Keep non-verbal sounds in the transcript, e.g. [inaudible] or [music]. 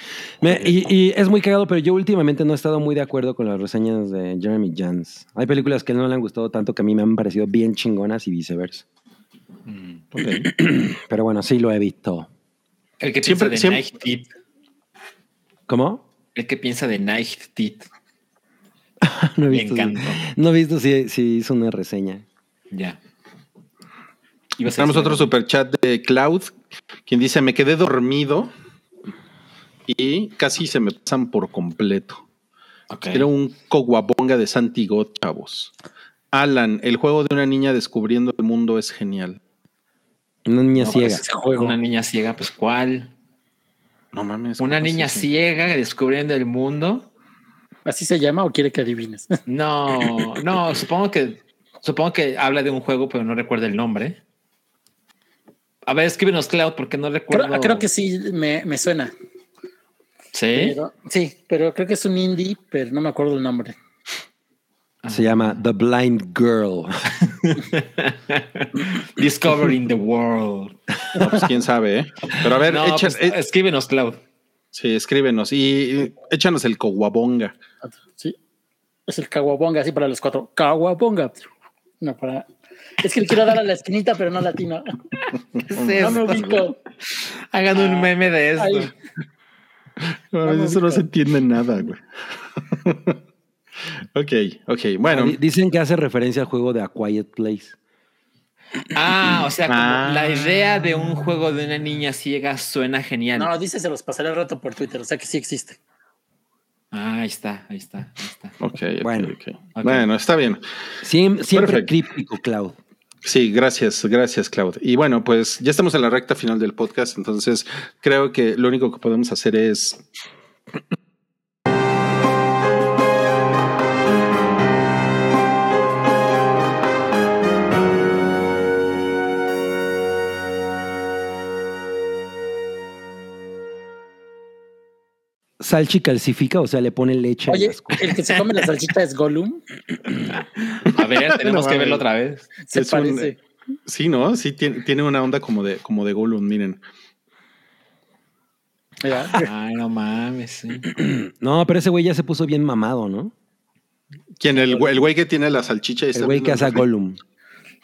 Me- y, y es muy cagado, pero yo últimamente no he estado muy de acuerdo con las reseñas de Jeremy Jans. Hay películas que no le han gustado tanto que a mí me han parecido bien chingonas y viceversa. Mm, [clears throat] Pero bueno, sí lo he visto. El que Siempre- piensa de siempre- Night Teeth. ¿Cómo? [laughs] El que piensa de Night Teeth. No he Me visto, si- encantó. no he visto si, si hizo una reseña. Ya. Ibas a este Tenemos decir otro algo. super chat de Cloud, quien dice, me quedé dormido y casi se me pasan por completo. Ok. Era un coguabonga de Santi God, chavos. Alan, el juego de una niña descubriendo el mundo es genial. Una niña No, ciega. pues, ese juego. Una niña ciega, pues ¿cuál? No mames. Una ¿cómo es niña eso? ciega descubriendo el mundo. ¿Así se llama o quiere que adivines? No, no, supongo que supongo que habla de un juego, pero no recuerdo el nombre. A ver, escríbenos, Cloud, porque no recuerdo. creo, creo que sí, me, me suena. sí. Pero- sí, pero creo que es un indie, pero no me acuerdo el nombre. Se llama The Blind [laughs] Girl. Discovering the World. No, pues, quién sabe, ¿eh? Pero a ver, [laughs] No, echa- pues, eh, escríbenos, Cloud. sí, escríbenos y, y échanos el coguabonga. Sí. Es el Caguabonga, así para los cuatro. Caguabonga. No, para. Es que le quiero dar a la esquinita, pero no latino. No me ubico. Hagan un meme de esto. Ah, Ay. Ay, Eso no se entiende nada, güey. [laughs] ok, ok, bueno. Di- Dicen que hace referencia al juego de A Quiet Place. Ah, o sea, como Ah. la idea de un juego de una niña ciega suena genial. No, dice se los pasaré al rato por Twitter, o sea que sí existe. Ah, ahí está, ahí está, ahí está. Ok, ok, Bueno. ok. Ok. Bueno, está bien. Siem- siempre Perfecto. críptico, Cloud. Sí, gracias, gracias, Claudio. Y bueno, pues ya estamos en la recta final del podcast, entonces creo que lo único que podemos hacer es. Salchi calcifica, o sea, le pone leche. a Oye, las cosas. el que se come la salchita es Gollum. [laughs] A ver, tenemos No que mames. verlo otra vez. Se Es un- eh, parece. Sí, ¿no? Sí, tiene, tiene una onda como de, como de Gollum, miren. Mira, Ay, no [laughs] mames, sí. No, pero ese güey ya se puso bien mamado, ¿no? ¿Quién? El, güey- el güey que tiene la salchicha. y El güey que hace a Gollum.